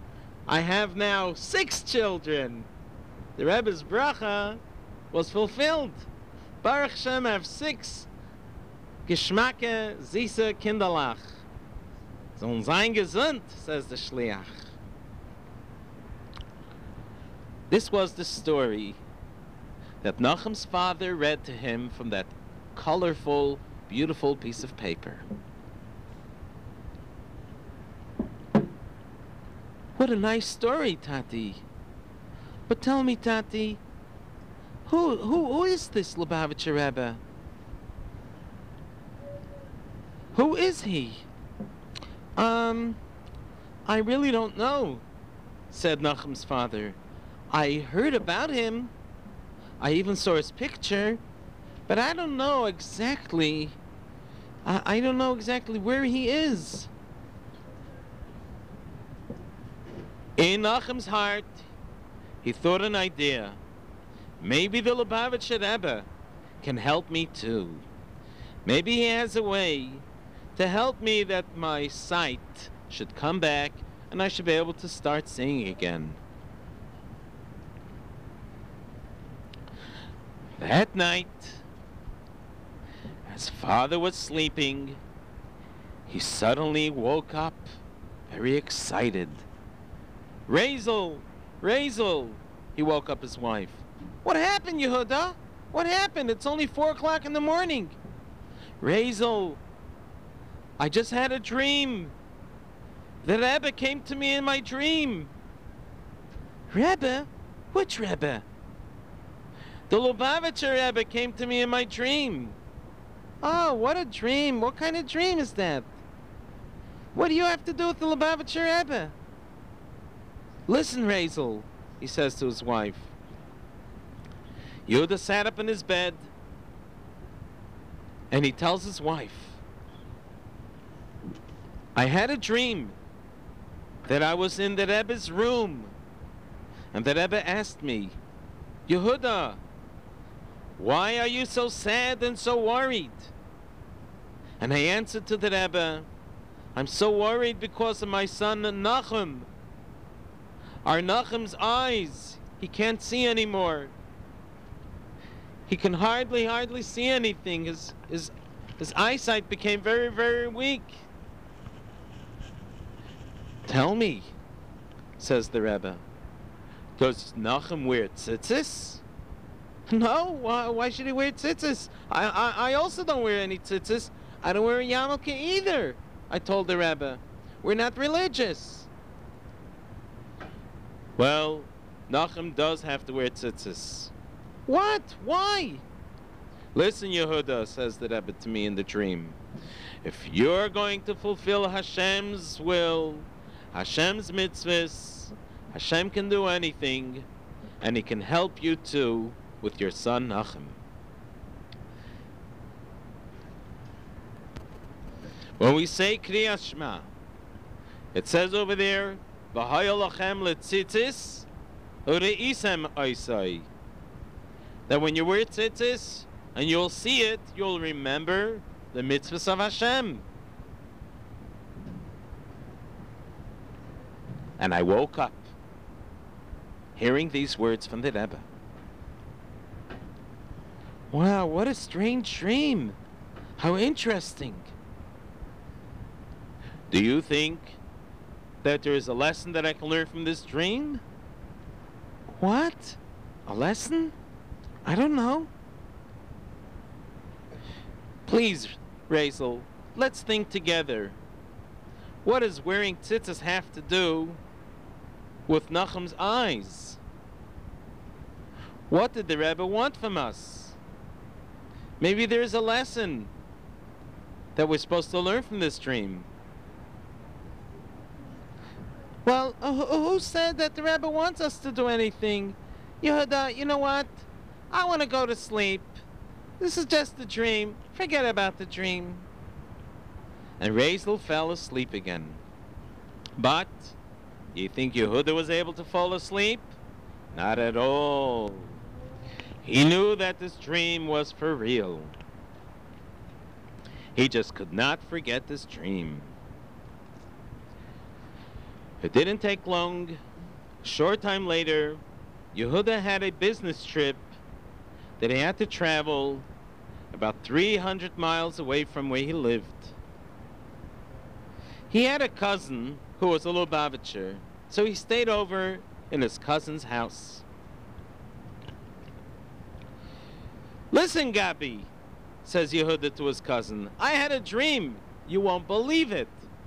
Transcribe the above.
I have now six children. The Rebbe's bracha was fulfilled. Baruch Hashem, I have six Geschmacke, süße Kinderlach. Sollen sein gesund, says the Shliach. This was the story that Nachum's father read to him from that colorful, beautiful piece of paper. What a nice story, Tati. But tell me, Tati, who who, who is this Lubavitcher Rebbe? Who is he? Um, I really don't know, said Nachum's father. I heard about him. I even saw his picture, but I don't know exactly. I, I don't know exactly where he is. In Nachum's heart, he thought an idea. Maybe the Lubavitcher Rebbe can help me too. Maybe he has a way to help me that my sight should come back and I should be able to start singing again. That night, as father was sleeping, he suddenly woke up very excited. Razel! Razel! He woke up his wife. What happened, Yehuda? What happened? It's only four o'clock in the morning. Razel, I just had a dream. The Rebbe came to me in my dream. Rebbe? Which Rebbe? The Lubavitcher Rebbe came to me in my dream. Oh, what a dream. What kind of dream is that? What do you have to do with the Lubavitcher Rebbe? Listen, Razel, he says to his wife. Yehuda sat up in his bed and he tells his wife, I had a dream that I was in the Rebbe's room, and the Rebbe asked me, Yehuda, why are you so sad and so worried? And I answered to the Rebbe, I'm so worried because of my son Nachum. Our Nachum's eyes, he can't see anymore. He can hardly, hardly see anything. His, his, his eyesight became very, very weak. Tell me, says the Rebbe, does Nachum wear tzitzis? No, why, why should he wear tzitzis? I, I, I also don't wear any tzitzis. I don't wear a yarmulke either, I told the Rebbe. We're not religious. Well, Nachum does have to wear tzitzis. What? Why? Listen, Yehuda, says the Rebbe to me in the dream. If you're going to fulfill Hashem's will, Hashem's mitzvahs, Hashem can do anything, and He can help you too with your son Nachum. When we say Kriyas Shema, it says over there, "V'hayol lachem letzitzis ureisem oisai." That when you wear tzitzis and you'll see it, you'll remember the mitzvahs of Hashem. And I woke up hearing these words from the Rebbe. Wow, what a strange dream. How interesting. Do you think that there is a lesson that I can learn from this dream? What? A lesson? I don't know. Please, Razel, let's think together. What does wearing tzitzis have to do with Nachum's eyes? What did the Rebbe want from us? Maybe there's a lesson that we're supposed to learn from this dream. Well, who said that the Rebbe wants us to do anything? Yehuda, you know what? I want to go to sleep. This is just a dream. Forget about the dream. And Razel fell asleep again. But, you think Yehuda was able to fall asleep? Not at all. He knew that this dream was for real. He just could not forget this dream. It didn't take long. A short time later, Yehuda had a business trip that he had to travel about 300 miles away from where he lived. He had a cousin who was a Lubavitcher, so he stayed over in his cousin's house. Listen, Gabi, says Yehuda to his cousin, I had a dream. You won't believe it.